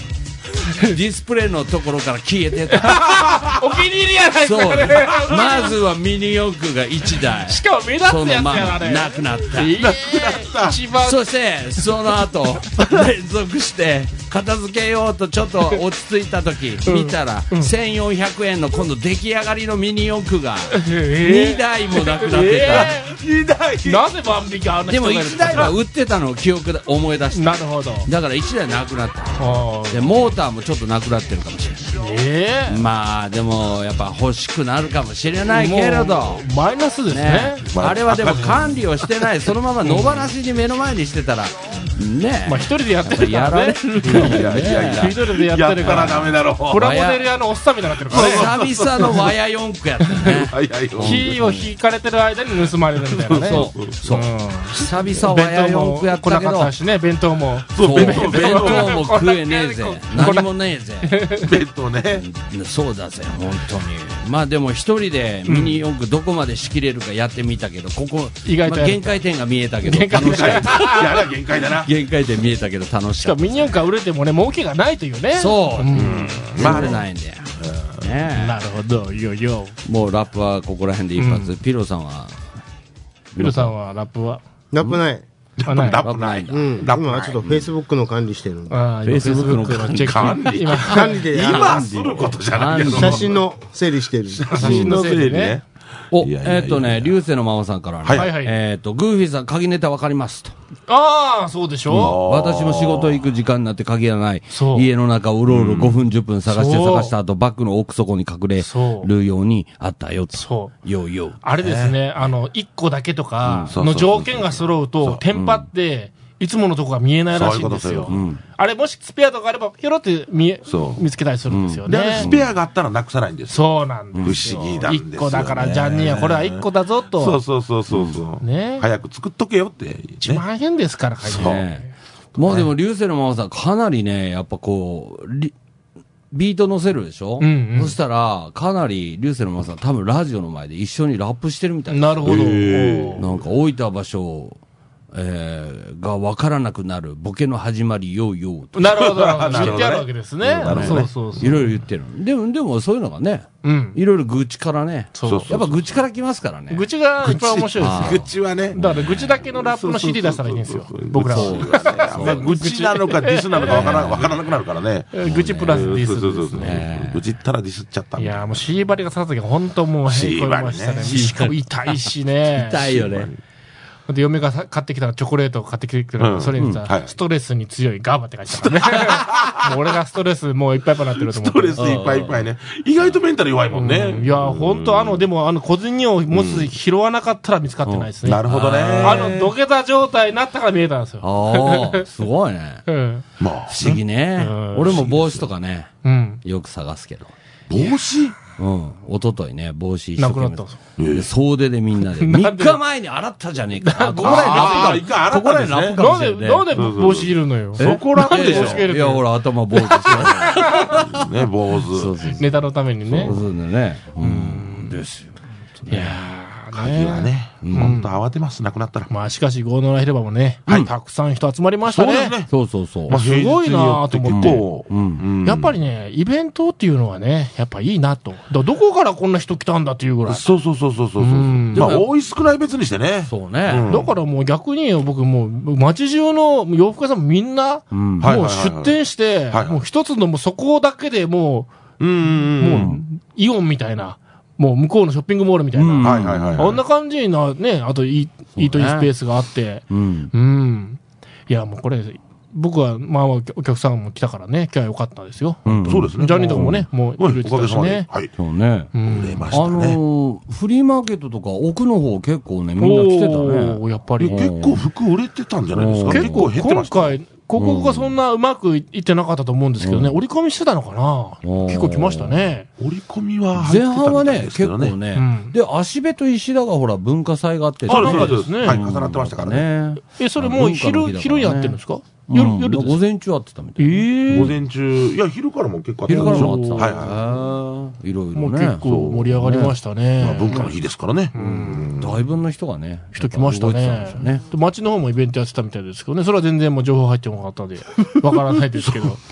ディスプレイのところから消え てたお気に入りやないそうかねまずはミニ四駆が1 台しかも目立つそやつのやままなあれなくなったえー一番そしてそ の後連続して片付けようとちょっと落ち着いた時ん見たら1400円の今度出来上がりのミニ四駆がえー2台もなくなってたえ二台ーなぜ万引きあんなで人がもいるの1台は売ってたのを記憶で思い出したなるほどだから1台なくなったあーでモーターもちょっとなくなってるかもしれなえいまあでもやっぱ欲しくなるかもしれえないけれどもうマイナスですねね、あれはでも管理をしてないそのまま野放しに目の前にしてたらねまあ一人でやってるやからられねるいやいやいやいや一人でややっってたるかららダメだろプラモデル屋のおっさんみたいになってるからね久々の和や四駆やったねはいはい火を引かれてる間に盗まれるみたいなねそうそう久々和や弁当四も駆やっ来たなけかっどたしね弁当もそうそ弁う弁当当も食えねえぜ何もねえぜ弁当ねそうだぜ本当にまあでも一人でミニ四駆どこまで仕切れるかやってみたけどここ意外とまやある限界点が見えたけど限界楽しかっやただ限界だな限界点見えたけど楽ししかかっもミニ四駆が売れてもね儲けがないというねたそうままあれないんだよねなるほどいよいよえもうラップはここら辺で一発ピロさんはピルさんはラップはラップない。あないラップないラップうないんだん。ラップ今ちょっとフェイスブックの管理してるの。ああ今 Facebook の Facebook のチェック管理今管理で、あ今することじゃないあよのの写真の整理してる。写真のせいでねおいやいやいやえっとね流星のママさんからねはいはいはいえっとグーフィーさん鍵ネタわかりますとああそうでしょ私も仕事行く時間になって鍵がないそう家の中をうろうろ5分10分探してそう探した後バッグの奥底に隠れそうるようにあったよとそうようようあれですね、あの、1個だけとかそうそのう条件が揃うと、テンパって、いつものとこが見えないらしいんですよそうい。あれ、もしスペアとかあれば、ひょろって見えそう見つけたりするんですよであれスね。ペアがあったらなくさないんですそうなんです不よ。思議なんですよね1個だから、ジャニーはこれは1個だぞと。そうそうそうそうそうね早く作っとけよってね1万円ですから、会そう社。ねもうでも流星のママさんかなりねやっぱこうリビート乗せるでしょ、うんうんそしたらかなり流星のママさん多分ラジオの前で一緒にラップしてるみたいなるほど。なんか置いた場所、えーが分からなくなるボケの始まりようようとなるほど。なるほど言っ なるほどねてあるわけですねなる。ほそどうねそうそ。いうろいろ言ってるでもでもそういうのがねうん。いろいろ愚痴からねそうそうそうやっぱ愚痴から来ますからね愚痴が一番面白いですよ。愚痴はねだから、愚痴だけのラップの CD 出したらいいんですよそうそうそ。う僕らは。まあ愚痴なのかディスなのかわからわからなくなるからねえー愚痴プラスディそうそうそスですうそうね。愚痴ったらディスっちゃったいんだやーもうシーバリが刺さった時は本当もうへこみましたね。シしかも痛いしね。 痛いよねで、嫁がさ買ってきたチョコレートを買ってきてくれた、うんそれにさ、うんはいストレスに強いガーバって書いてた からね。もう俺がストレスもういっぱいいっぱいになってると思スう。トレスいっぱいいっぱいね意外とメンタル弱いもんうんいねやー、本当あの、でもあの、小銭を持つ拾わなかったら見つかってないですね。なるほどねあの、土下座状態になったから見えたんですよ。ああすごいねうん。まあ不思議ねうん俺も帽子とかねうん。よく探すけど帽子うん一昨日ね帽子一な生くな懸ったん命ですよで総出でみんな でなん3で日前に洗ったじゃねえかここあーら一回洗こっこたらんでにすラッねプかもなしれんで、ないなんで帽子いるのよ。そこら辺でし帽子がいょるいやほら頭坊主ですよね坊そ主うそうそうネタのためにねそう。そうだねうんですよいやー鍵はね本当慌てますなくなったらまあしかし、豪農の広場もね、たくさん人集まりましそたうですね。ねそうそうそうまあすごいなーと思って平日によて結構うんやっぱりね、イベントっていうのはね、やっぱいいなと。だどこからこんな人来たんだっていうぐらい。そうそうそうそうそうそううんまあ多い少ない別にしてねそうねだからもう逆に僕もう街中の洋服屋さんみんな、うんはいもはういは出い店してはいは、いもう一つのもうそこだけでもうんうう、んうんもうイオンみたいな、もう向こうのショッピングモールみたいうんな。はいはいはいはいあんな感じなね、あとイイートインスペースがあって。うんうん。いやもうこれ、僕はまあまあお客さんも来たからね、今日は良かったですよ。うんそうですねジャニーとかもね、もうう売んれおてかたげさしまでね。はいそうねうん売れましあたのねーフリーマーケットとか奥の方結構ねみんな来てたねおおやっぱりで結構服売れてたんじゃないですか結結構構減ってま今した回ここがそんなうまくいってなかったと思うんですけどね、折り込みしてたのかなうん結構来ましたね折り込みは入前ってた半はみたいねですけ結ど構ねね、うんで芦部と石田がほら文化祭があってそうですあそうそうでですすねはい重なってましたからねねえそれもう文化の昼日だからね昼やってるんですか夜、うん夜です午前中会ってたみたえい。午ー、前中、いや、昼からも結構あった昼からも会ってたんだ。はいはいはへーいろいもろうね。結構盛り上がりましたね。い。まあ、文化の日ですからね。うん大分の人がね。人来ましたやっぱ動いてねたんでしょうね。で町の方もイベントやってたみたいですけどね。それは全然もう情報入ってなかったんで、わからないですけど。